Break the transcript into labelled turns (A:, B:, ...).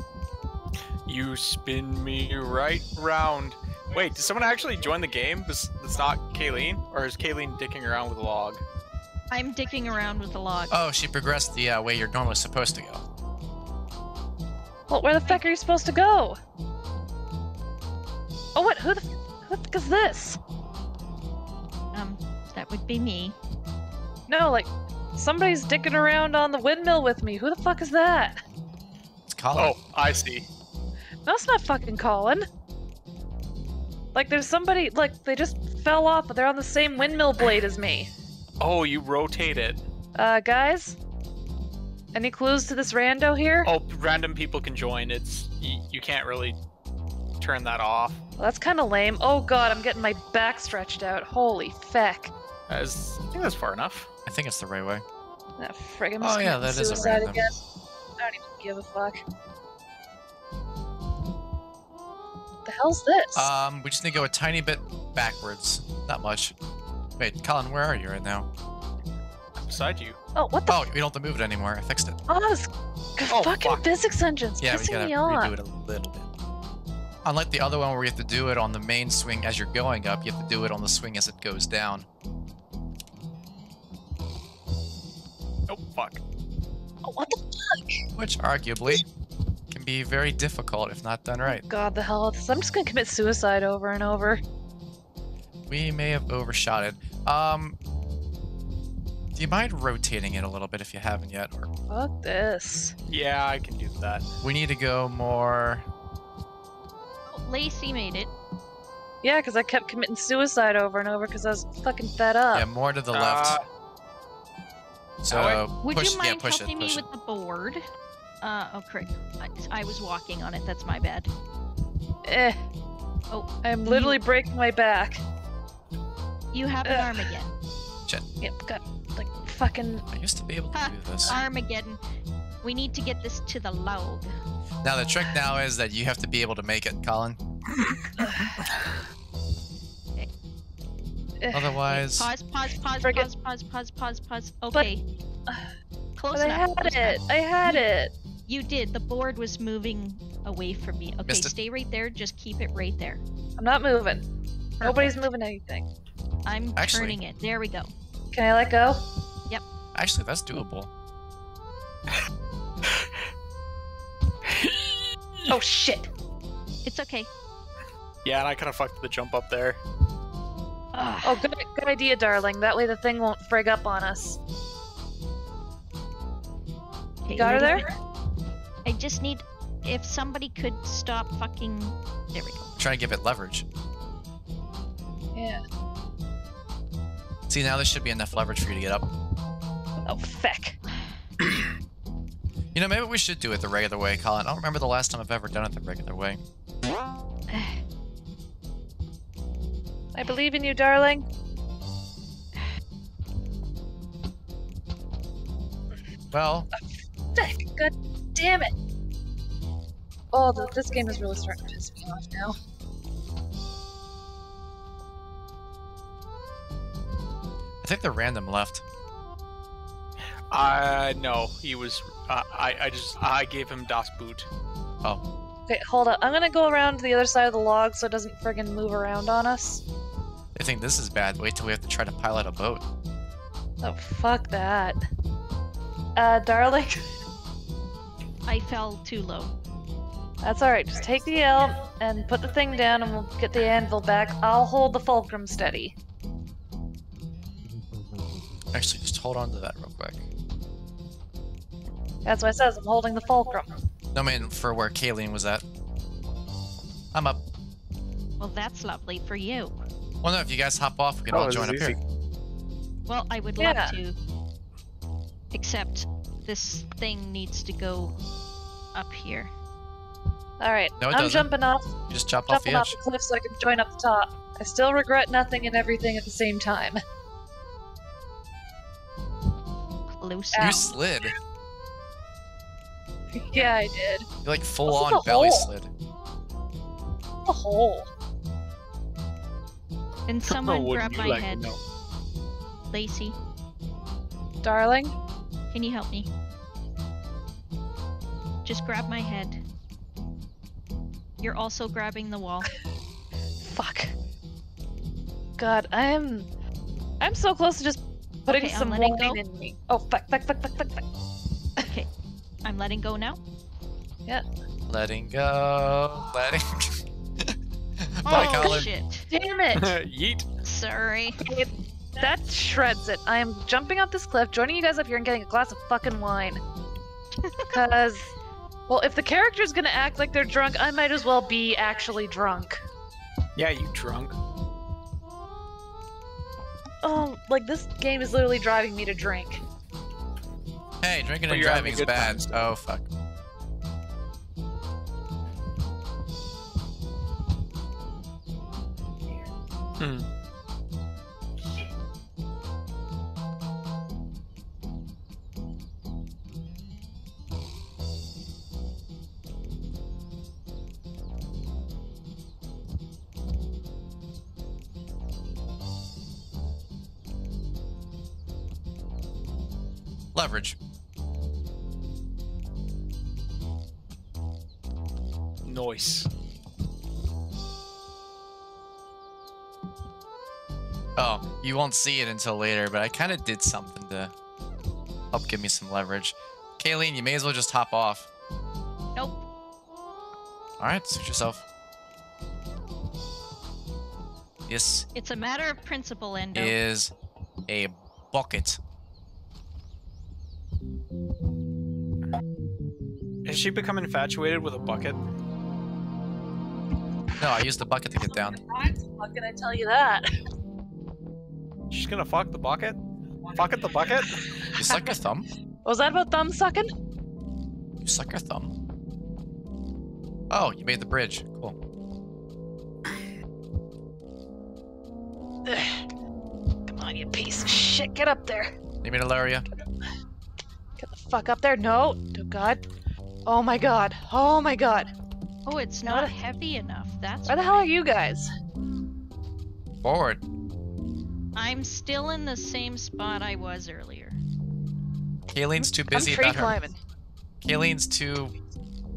A: You spin me right round. Wait, did someone actually join the game? This that's not Kayleen, or is Kayleen dicking around with a log?
B: I'm dicking around with the log.
C: Oh, she progressed the uh, way you're normally supposed to go.
D: Well, where the fuck are you supposed to go? Oh, what? Who the, who the fuck is this?
B: Um, that would be me.
D: No, like, somebody's dicking around on the windmill with me. Who the fuck is that?
C: It's Colin.
A: Oh, I see.
D: No, it's not fucking Colin. Like, there's somebody, like, they just fell off, but they're on the same windmill blade as me.
A: Oh, you rotate it.
D: Uh, guys? Any clues to this rando here?
A: Oh, random people can join. It's you, you can't really turn that off.
D: Well, that's kind of lame. Oh god, I'm getting my back stretched out. Holy feck.
A: As I think that's far enough.
C: I think it's the right way.
D: Ah, frig, I'm
C: Oh, yeah, that is a
D: suicide
C: random.
D: again. I don't even give a fuck. What the hell's this?
C: Um, we just need to go a tiny bit backwards. Not much. Wait, Colin, where are you right now?
A: Beside you.
D: oh, what the?
C: Oh, we don't have to move it anymore. I fixed it.
D: Oh, this
A: Oh,
D: fucking
A: fuck.
D: physics engine's
C: Yeah, we gotta
D: me off.
C: redo it a little bit. Unlike the other one where you have to do it on the main swing as you're going up, you have to do it on the swing as it goes down.
A: Oh fuck.
D: Oh, what the fuck?
C: Which arguably can be very difficult if not done right.
D: god, the hell? is this? I'm just gonna commit suicide over and over.
C: We may have overshot it. Um, do you mind rotating it a little bit if you haven't yet? Or
D: Fuck this.
A: Yeah, I can do that.
C: we need to go more.
B: Lacey made it.
D: Yeah, because I kept committing suicide over and over because I was fucking fed up.
C: Yeah, more to the
A: Uh,
C: left. So
B: Would
C: push,
B: you mind
C: yeah, push
B: helping
C: it,
B: me
C: push
B: with the board? Uh, oh, correct. I, I was walking on it. That's my bad.
D: Eh.
B: Oh,
D: I'm
B: you-
D: literally breaking my back.
B: You have an
D: Ugh.
B: Armageddon.
D: Yep, got like fucking.
C: I used to be able to
B: Ha,
C: do this.
B: Armageddon. We need to get this to the log.
C: Now the trick now is that you have to be able to make it, Colin.
D: eh,
C: Otherwise,
B: Pause, pause, pause,
D: Forget-
B: pause, pause, pause, pause, pause. Okay. Close
D: But I had
B: close
D: it.
B: enough.
D: I had it.
B: You did. The board was moving away from me. Okay,
C: Missed it.
B: stay right there. Just keep it right there.
D: I'm not moving. Nobody's moving anything.
B: I'm
C: Actually-
B: turning it. There we go.
D: Can I let go? Yep.
C: Actually, that's doable.
D: Oh shit.
B: It's okay.
A: Yeah, and I kind of fucked the jump up there.
B: Ugh.
D: Oh, good, good idea, darling. That way the thing won't frig up on us.
B: Okay,
D: Got her
B: little
D: there?
B: Bit- I just need. If somebody could stop fucking. There we go.
C: Trying to give it leverage.
D: Yeah.
C: See, now there should be enough leverage for you to get up.
D: Oh feck.
C: You know, maybe we should do it the regular way, Colin. I don't remember the last time I've ever done it the regular way.
D: I believe in you, darling.
C: Well, oh,
D: Feck. God damn it. Oh, th this game is really starting to piss me off now.
C: I think they're random left.
A: Uh, no, he was. Uh, I, I just, I gave him Das Boot.
C: Oh,
D: Okay, hold up. I'm gonna go around to the other side of the log so it doesn't friggin' move around on us.
C: they think this is bad. Wait till we have to try to pilot a boat.
D: Oh, fuck that. Uh, darling,
B: I fell too low.
D: that's alright. Just take the L and put the thing down and we'll get the anvil back. I'll hold the fulcrum steady.
C: Actually, just hold on to that real quick.
D: That's what it says. I'm holding the fulcrum.
C: No, man, for where Kayleen was at. I'm up.
B: Well, that's lovely for you.
C: Well, no, if you guys hop off, we can
A: Oh,
C: all join up
A: is
C: here.
B: Well, I would
D: Yeah.
B: love to. Except this thing needs to go up here.
D: Alright,
C: No,
D: I'm
C: doesn't.
D: jumping off,
C: You just chop off
D: jumping
C: the
D: off the cliff so I can join up the top. I still regret nothing and everything at the same time.
B: Close.
D: Ow.
C: You slid.
D: yeah, I did.
C: You like full
D: What's
C: on belly
D: hole?
C: slid.
D: A hole.
B: And someone
A: Wouldn't
B: grab my
A: like
B: head.
A: know?
B: Lacey,
D: Darling,
B: can you help me? Just grab my head. You're also grabbing the wall.
D: fuck. God, I am. I'm so close to just putting
B: Okay, I'm
D: some
B: letting
D: wine
B: go.
D: in me. Oh, fuck, fuck, fuck, fuck, fuck, fuck.
B: Okay, I'm letting go now. Yeah.
C: Letting go. Letting. Bye,
B: oh
C: Colin.
B: shit!
D: Damn it!
A: Yeet.
B: Sorry.
D: that shreds it. I am jumping off this cliff, joining you guys up here, and getting a glass of fucking wine. Because, well, if the character's gonna act like they're drunk, I might as well be actually drunk.
A: Yeah, you drunk.
D: Oh, like this game is literally driving me to drink.
C: Hey, drinking
A: But
C: and driving is bad.
A: time.
C: Oh, fuck.
A: Hmm.
C: Leverage.
A: Noise.
C: Oh, you won't see it until later, but I kind of did something to help give me some leverage. Kayleen, you may as well just hop off.
B: Nope.
C: Alright, suit yourself. Yes.
B: It's a matter of principle, Endo.
C: is a bucket.
A: Has she become infatuated with a bucket?
C: No, I used the bucket to get down.
D: How can I tell you that?
A: She's gonna fuck the bucket? Fuck at the bucket?
C: You suck your thumb?
D: Was that about thumb sucking?
C: You suck your thumb. Oh, you made the bridge. Cool.
D: Come on, you piece of shit. Get up there.
C: Need me to lower you?
D: Get the fuck up there. No. Oh, God. Oh, my God. Oh, my God.
B: Oh, it's not
D: a-
B: heavy enough. That's
D: Where the hell are you guys?
C: Forward.
B: I'm still in the same spot I was earlier.
C: Kayleen's too busy
D: I'm tree
C: about her.
D: climbing.
C: Kayleen's too